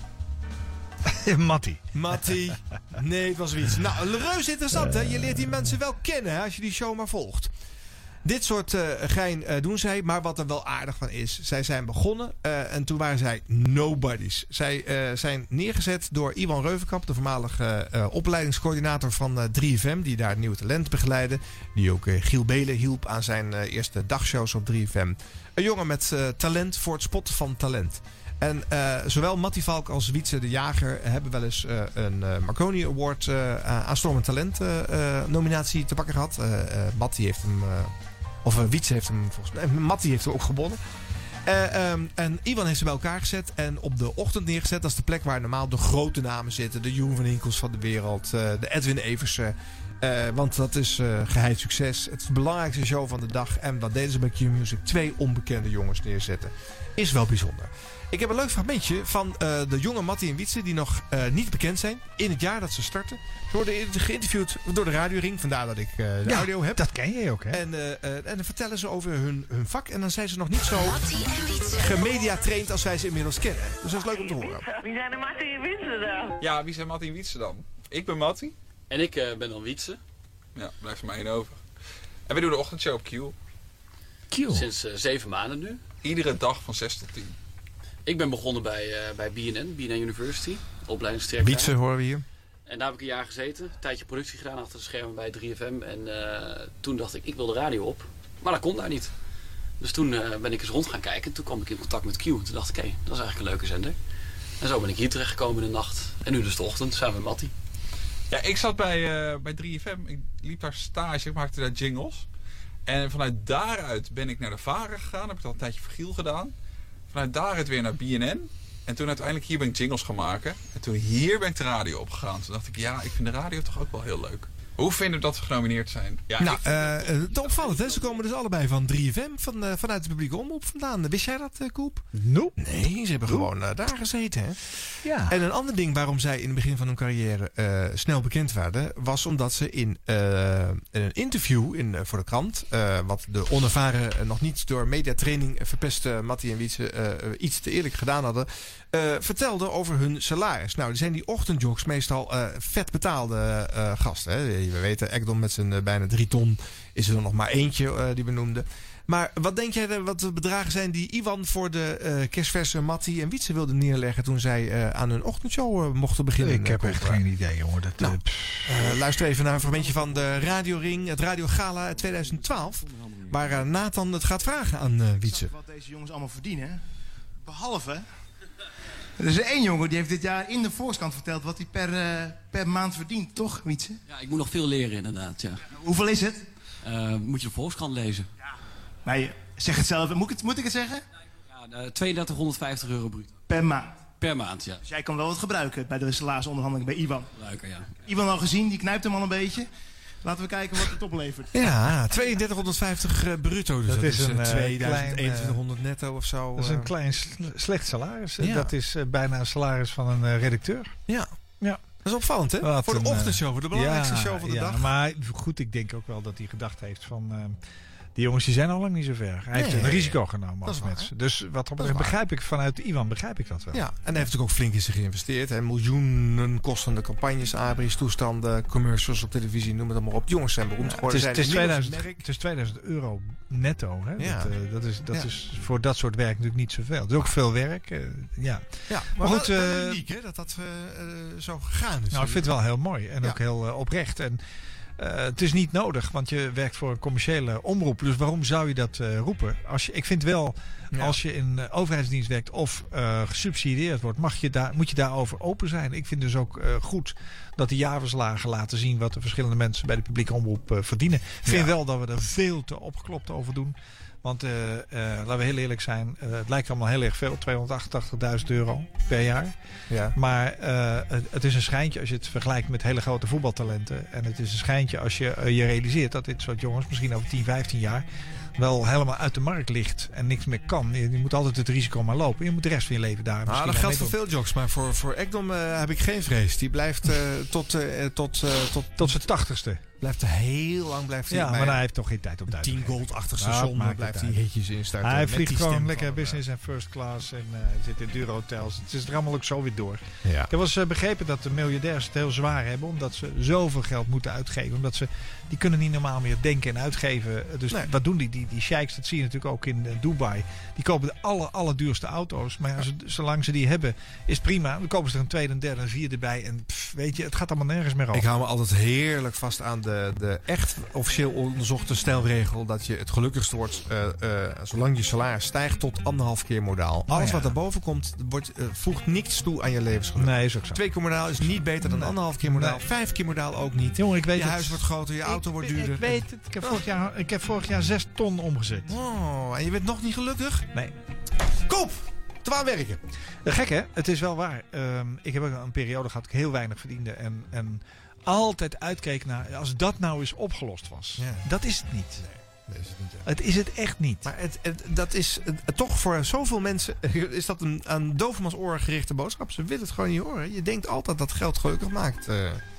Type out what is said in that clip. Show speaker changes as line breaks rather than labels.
Mattie.
Mattie. Nee, het was iets. Nou, reuze interessant hè. Je leert die mensen wel kennen hè, als je die show maar volgt. Dit soort eh, gein eh, doen zij, maar wat er wel aardig van is. Zij zijn begonnen eh, en toen waren zij nobodies. Zij eh, zijn neergezet door Iwan Reuvenkamp, de voormalige eh, eh, opleidingscoördinator van eh, 3FM, die daar nieuw talent begeleidde. Die ook eh, Giel Belen hielp aan zijn eh, eerste dagshows op 3FM. Een jongen met eh, talent voor het spotten van talent. En eh, zowel Mattie Valk als Wietse de Jager hebben wel eens eh, een eh Marconi Award eh aanstormend talent eh, eh, nominatie te pakken gehad. Eh, eh, Mattie heeft hem, eh, of eh, Wietse heeft hem volgens mij, Mattie heeft hem ook gewonnen. Eh, ehm, en Iwan heeft ze bij elkaar gezet en op de ochtend neergezet. Dat is de plek waar normaal de grote namen zitten. De Joen van Hinkels van de wereld, eh, de Edwin Eversen. Eh, want dat is eh geheid succes. Het is de belangrijkste show van de dag. En wat deden ze bij Q-Music? Twee onbekende jongens neerzetten. Is wel bijzonder. Ik heb een leuk fragmentje van eh, de jonge Mattie en Wietse... die nog eh, niet bekend zijn in het jaar dat ze starten. Ze worden in- geïnterviewd door de radioring. Vandaar dat ik eh, de audio heb.
Dat ken je ook, hè?
En, eh, eh, en dan vertellen ze over hun, hun vak. En dan zijn ze nog niet zo
Mattie en Wietse.
gemediatraind als wij ze inmiddels kennen. Dus dat is leuk om te horen.
Wie zijn de Martin en Wietse dan?
Ja, wie zijn Mattie en Wietse dan? Ik ben Mattie.
En ik eh, ben dan Wietse.
Ja, blijft er maar één over. En we doen de ochtendshow op Q.
Sinds eh, zeven maanden nu.
Iedere dag van 6 tot 10.
Ik ben begonnen bij, eh, bij BNN, BNN University. Opleidingstraject.
Wietse horen we hier.
En daar heb ik een jaar gezeten. Een tijdje productie gedaan achter de schermen bij 3FM. En eh, toen dacht ik, ik wil de radio op. Maar dat kon daar niet. Dus toen eh, ben ik eens rond gaan kijken. Toen kwam ik in contact met Q. Toen dacht ik, hé, dat is eigenlijk een leuke zender. En zo ben ik hier terechtgekomen in de nacht. En nu dus de ochtend, samen met Mattie.
Ja, ik zat bij, eh, bij 3FM. Ik liep daar stage. Ik maakte daar jingles. En vanuit daaruit ben ik naar de Varen gegaan. Heb ik al een tijdje voor Giel gedaan. Vanuit daaruit weer naar BNN. En toen uiteindelijk hier ben ik jingles gaan maken. En toen hier ben ik de radio opgegaan. Toen dacht ik, ja, ik vind de radio toch ook wel heel leuk. Hoe vinden we dat we genomineerd zijn? Ja,
Nou,
ik-
eh, eh, te opvallend hè. Ze komen dus allebei van 3FM, van, eh, vanuit de publieke omroep vandaan. Wist jij dat, eh, Koep?
Nope.
Nee, ze hebben gewoon eh, daar gezeten hè.
Ja.
En een ander ding waarom zij in het begin van hun carrière eh, snel bekend werden, was omdat ze in, eh, in een interview in, eh, voor de krant, eh, wat de onervaren, eh, nog niet door mediatraining verpeste Mattie en Wietse eh, eh, iets te eerlijk gedaan hadden, eh, vertelden over hun salaris. Nou, die zijn die ochtendjogs meestal eh, vet betaalde eh, gasten. Hè? We weten, Ekdom met zijn eh, bijna drie ton is er nog maar eentje eh, die we noemden. Maar wat denk jij eh, wat de bedragen zijn die Iwan voor de eh kerstverse Mattie en Wietse wilde neerleggen toen zij eh, aan hun ochtendshow eh, mochten beginnen?
Ik heb
Eh,
echt
Cobra?
geen idee, jongen. Dat,
Nou.
eh, pff.
Eh, luister even naar een fragmentje van de Radio Ring, het Radio Gala uit 2012. Waar eh, Nathan het gaat vragen aan eh, Wietse.
Snap je wat deze jongens allemaal verdienen. Behalve. Er is één jongen die heeft dit jaar in de voorkant verteld wat hij per, eh, per maand verdient, toch, Wietse?
Ja, ik moet nog veel leren inderdaad, ja.
Hoeveel is het?
Eh, moet je de Volkskrant lezen?
Nee, zeg het zelf. Moet ik het, moet ik het zeggen?
Ja, eh, 3250 euro bruto.
Per maand.
Per maand, ja.
Dus jij kan wel wat gebruiken bij de salarisonderhandeling bij Iwan.
Leuker, ja.
Iwan al gezien, die knijpt hem al een beetje. Laten we kijken wat het oplevert.
Ja, 3250 eh, bruto. Dus dat,
Dat
is,
is
eh,
een, eh,
2000,
klein, eh,
2100 netto of zo.
dat is
eh.
een klein sle- slecht salaris.
Ja.
Dat is eh, bijna een salaris van een eh, redacteur.
Ja.
Ja.
Dat is opvallend, hè?
Wat
voor de
een, eh,
ochtendshow, voor de belangrijkste show van de
ja,
dag.
Maar goed, ik denk ook wel dat hij gedacht heeft van... eh, die jongens die zijn al lang niet zo ver. Hij heeft
Nee.
een risico genomen
Dat
als
is waar.
mens. Dus wat dat
is
betreft
waar.
begrijp ik vanuit Iwan begrijp ik dat wel.
Ja, en hij heeft natuurlijk ook flink in zich geïnvesteerd. Hè. Miljoenen kostende campagnes, abris, toestanden, commercials op televisie, noem het allemaal op. Jongens zijn beroemd
Het
geworden.
is, het, is
zijn inmiddels
2000, het is 2000 euro netto. Hè?
Ja.
Dat, eh, dat, is, dat
Ja.
is voor dat soort werk natuurlijk niet zoveel. Het is ook veel werk. eh, ja.
merk. Ja, maar,
Maar
goed,
goed, eh,
uniek hè, dat dat eh, eh, zo gegaan is.
Nou, ik vind het wel heel mooi en
Ja.
ook heel eh, oprecht. En eh, het is niet nodig, want je werkt voor een commerciële omroep. Dus waarom zou je dat eh, roepen? Als je, ik vind wel,
Ja.
als je in eh, overheidsdienst werkt of eh, gesubsidieerd wordt, mag je daar, moet je daarover open zijn. Ik vind dus ook eh, goed dat de jaarverslagen laten zien wat de verschillende mensen bij de publieke omroep eh, verdienen. Ik vind
Ja.
wel dat we er veel te opgeklopt over doen. Want eh, eh, laten we heel eerlijk zijn, eh, het lijkt allemaal heel erg veel, 288.000 euro per jaar.
Ja.
Maar eh, het- het is een schijntje als je het vergelijkt met hele grote voetbaltalenten. En het is een schijntje als je eh, je realiseert dat dit soort jongens misschien over 10, 15 jaar wel helemaal uit de markt ligt en niks meer kan. Je, je moet altijd het risico maar lopen. Je moet de rest van je leven daar
Nou,
misschien
dat
aan
geldt voor
meedoen.
veel jocks, maar voor, voor Ekdom eh, heb ik geen vrees. Die blijft eh, tot, eh, tot, eh, tot,
Tot zijn tachtigste.
Blijft heel lang blijft hij
Ja,
bij
maar hij heeft toch geen tijd om
een
tijd.
10 gold-achtig
Nou,
station.
maakt
Dan
het
blijft hij
uit.
hitjes instarten.
Hij
eh, met
vliegt
die
gewoon
stem
lekker
van, eh,
business en first class en eh, zit in dure hotels. Het is er allemaal ook zo weer door.
eh, ja.
Ik heb wel eens eh, begrepen dat de miljardairs het heel zwaar hebben. Omdat ze zoveel geld moeten uitgeven. Omdat ze, die kunnen niet normaal meer denken en uitgeven. Eh, Dus
Nee.
wat doen die? Die, die sheiks, dat zie je natuurlijk ook in eh, Dubai. Die kopen de aller, allerduurste auto's. Maar ja, ze- zolang ze die hebben, is prima. Dan kopen ze er een tweede, een derde, een vierde bij. En pff, weet je, het gaat allemaal nergens meer
Ik
over.
hou me altijd heerlijk vast aan de, de echt officieel onderzochte stelregel... dat je het gelukkigst wordt eh, eh, zolang je salaris stijgt tot anderhalf keer modaal. Alles
Oh ja.
wat daarboven komt, wordt, eh, voegt niets toe aan je levensgeluk.
Nee, is ook zo.
Twee keer modaal is niet beter dan
Nee.
anderhalf keer modaal.
Nee.
Vijf keer modaal ook niet.
Jongen, ik weet
Je
het.
huis wordt groter, je auto
Ik-
wordt
ik-
duurder.
Ik weet het. Ik heb vorig jaar, ik heb vorig jaar zes ton omgezet.
Oh, en je bent nog niet gelukkig?
Nee.
Koop! Te aan werken.
Eh, Gek hè? Het is wel waar. Ehm, ik heb ook een periode gehad dat ik heel weinig verdiende. En, en altijd uitkeek naar als dat nou eens opgelost was.
Ja.
Dat is het niet. Het is het echt niet.
Maar het, het- dat is het- toch voor zoveel mensen is dat een aan dovenmans oren gerichte boodschap. Ze willen het gewoon niet horen. Je denkt altijd dat geld gelukkig maakt. Eh,